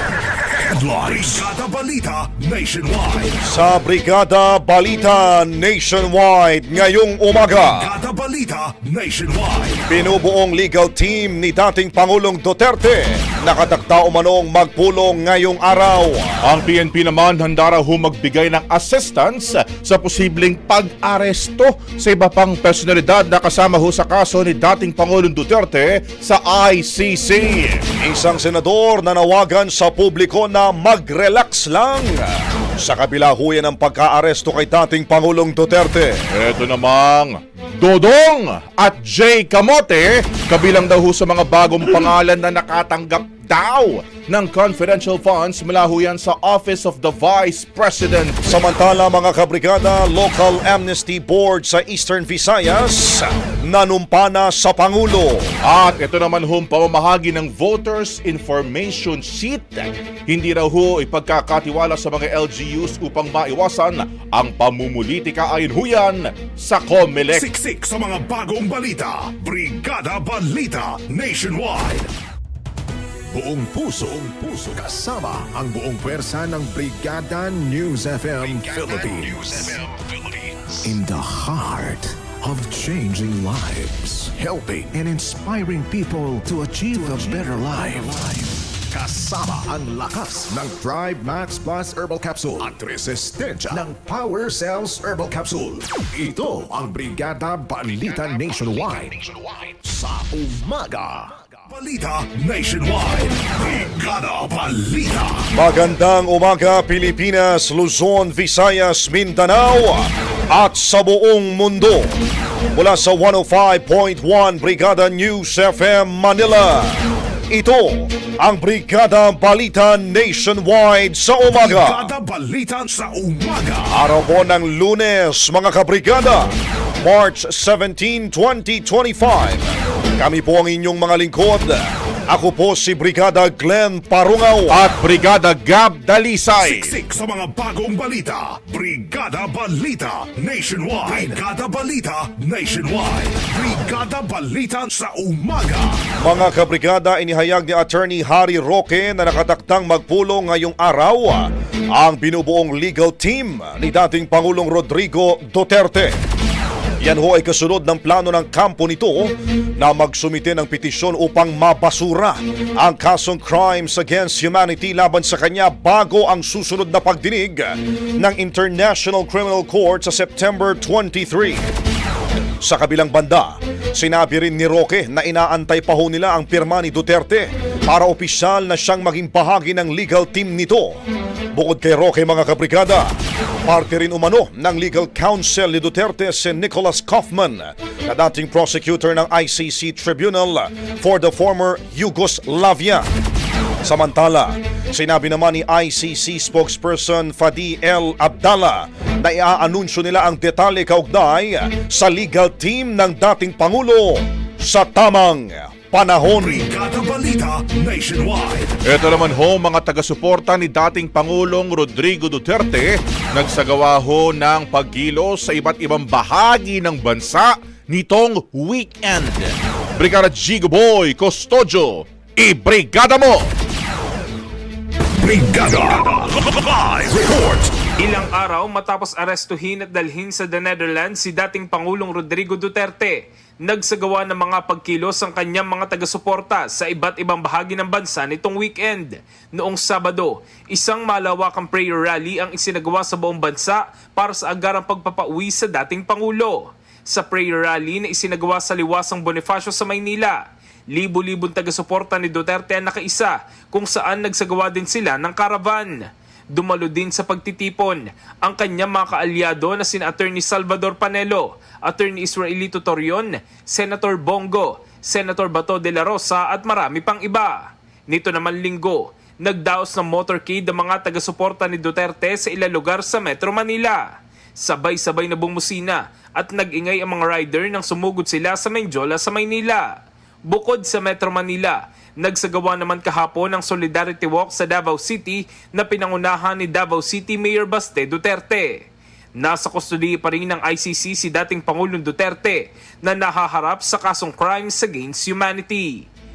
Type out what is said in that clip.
Headlines. Brigada Balita Nationwide. Sa Brigada Balita Nationwide ngayong umaga. Brigada Balita Nationwide. Binubuong legal team ni dating Pangulong Duterte nakatakda umanong magpulong ngayong araw. Ang PNP naman handa raw ho magbigay ng assistance sa posibleng pag-aresto sa iba pang personalidad na kasama ho sa kaso ni dating Pangulong Duterte sa ICC. Isang senador nanawagan sa publiko na mag-relax lang. Sa kabila ho yan ang pagka-aresto kay dating Pangulong Duterte. Ito namang Dodong at Jay Camote kabilang daw sa mga bagong pangalan na nakatanggap daw ng confidential funds mula ho yan sa Office of the Vice President. Samantala mga kabrigada, Local Amnesty Board sa Eastern Visayas nanumpa na sa Pangulo. At ito naman ho ang pamamahagi ng Voters Information Sheet. Hindi raw ho ipagkakatiwala sa mga LGUs upang maiwasan ang pamumulitika ayon ho yan sa COMELEC. Siksik sa mga bagong balita. Brigada Balita Nationwide. Buong puso, buong puso kasama ang buong pwersa ng Brigada News FM Philippines. In the heart of changing lives, helping and inspiring people to achieve a better life. Kasama ang lakas ng Thrive Max Plus Herbal Capsule at resistensya ng Power Cells Herbal Capsule. Ito ang Brigada Balita Nationwide sa umaga. Balita Nationwide. Brigada Balita. Magandang umaga Pilipinas, Luzon, Visayas, Mindanao at sa buong mundo. Mula sa 105.1 Brigada News FM Manila. Ito ang Brigada Balita Nationwide sa umaga. Brigada Balita sa umaga. Araw po ng lunes, mga kabrigada, March 17, 2025. Kami po ang inyong mga lingkod. Ako po si Brigada Glenn Parungaw. At Brigada Gab Dalisay. Siksik sa mga bagong balita. Brigada Balita Nationwide. Brigada Balita Nationwide. Brigada Balita sa umaga. Mga kabrigada, inihayag ni Attorney Harry Roque na nakataktang magpulong ngayong araw ang binubuong legal team ni dating Pangulong Rodrigo Duterte. Yan ho ay kasunod ng plano ng kampo nito na magsumite ng petisyon upang mabasura ang kasong crimes against humanity laban sa kanya bago ang susunod na pagdinig ng International Criminal Court sa September 23. Sa kabilang banda, sinabi rin ni Roque na inaantay pa ho nila ang pirma ni Duterte para opisyal na siyang maging bahagi ng legal team nito. Bukod kay Roque mga kabrigada, parte rin umano ng legal counsel ni Duterte si Nicholas Kaufman na dating prosecutor ng ICC Tribunal for the former Yugoslavia. Samantala, sinabi naman ni ICC spokesperson Fadi El Abdallah na iaanunsyo nila ang detalye kaugnay sa legal team ng dating Pangulo sa tamang panahon. Brigada Balita Nationwide. Ito naman ho mga taga-suporta ni dating Pangulong Rodrigo Duterte nagsagawa ho ng pagkilos sa iba't ibang bahagi ng bansa nitong weekend. Brigada Gigo Boy Custodio, i-brigada mo! Brigada Live Report. Ilang araw matapos arestuhin at dalhin sa the Netherlands si dating Pangulong Rodrigo Duterte, nagsagawa ng mga pagkilos ang kanyang mga taga-suporta sa iba't ibang bahagi ng bansa nitong weekend. Noong Sabado, isang malawakang prayer rally ang isinagawa sa buong bansa para sa agarang pagpapauwi sa dating Pangulo. Sa prayer rally na isinagawa sa liwasang Bonifacio sa Maynila, libo-libong taga-suporta ni Duterte ang nakaisa kung saan nagsagawa din sila ng karavan. Dumalo din sa pagtitipon ang kanyang mga kaalyado na sina Attorney Salvador Panelo, Attorney Israelito Torion, Senator Bongo, Senator Bato de la Rosa at marami pang iba. Nito naman linggo, nagdaos ng motorcade ang mga taga-suporta ni Duterte sa ilang lugar sa Metro Manila. Sabay-sabay na bumusina at nag-ingay ang mga rider nang sumugod sila sa Menjola sa Maynila. Bukod sa Metro Manila, nagsagawa naman kahapon ng Solidarity Walk sa Davao City na pinangunahan ni Davao City Mayor Baste Duterte. Nasa kustodiya pa rin ng ICC si dating Pangulong Duterte na nahaharap sa kasong crimes against humanity.